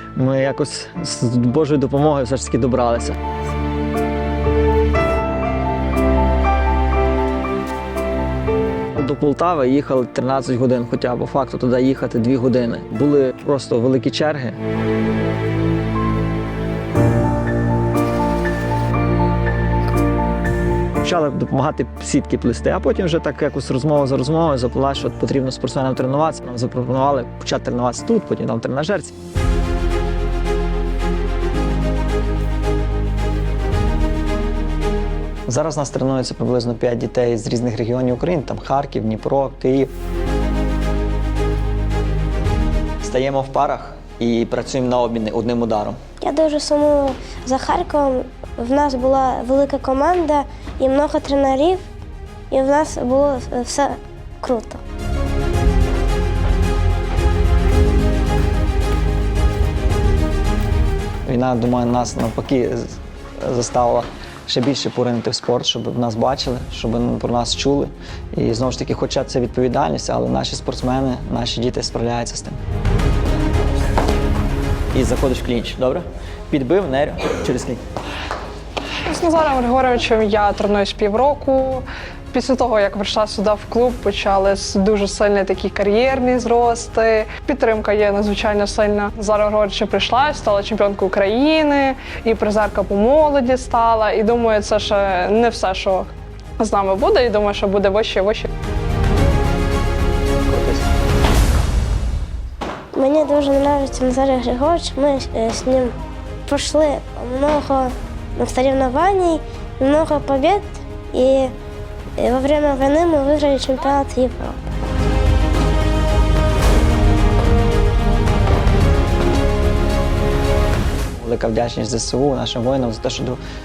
Ми якось з Божою допомогою все ж таки добралися. До Полтави їхали 13 годин, хоча по факту туди їхати 2 години. Були просто великі черги. Почали допомагати сітки плести, а потім вже так якось розмова за розмовою заплила, що потрібно спортсменам тренуватися. Нам запропонували почати тренуватися тут, потім там тренажерці. Зараз нас тренується приблизно 5 дітей з різних регіонів України, там Харків, Дніпро, Київ. Стаємо в парах і працюємо на обміни одним ударом. Я дуже сумую за Харковом. В нас була велика команда і багато тренерів, і в нас було все круто. Війна, думаю, нас навпаки заставила ще більше поринути в спорт, щоб нас бачили, щоб про нас чули. І знову ж таки, хоча це відповідальність, але наші спортсмени, наші діти справляються з тим. І заходиш в клінч, добре? Підбив, нерю через клінч. З Назаром Григоровичем я тренуюсь півроку. Після того, як прийшла сюди в клуб, почались дуже сильні такі кар'єрні зрости. Підтримка є надзвичайно сильна. Назара Григоровича прийшла, стала чемпіонкою України, і призерка по молоді стала. І думаю, це ще не все, що з нами буде. І думаю, що буде вище вище. Мені дуже подобається Назар Григорович. Ми е, з ним пройшли много соревнований, много побед, і е, во время війни ми виграли чемпіонат Європи. Велика вдячність ЗСУ, нашим воїнам за те, що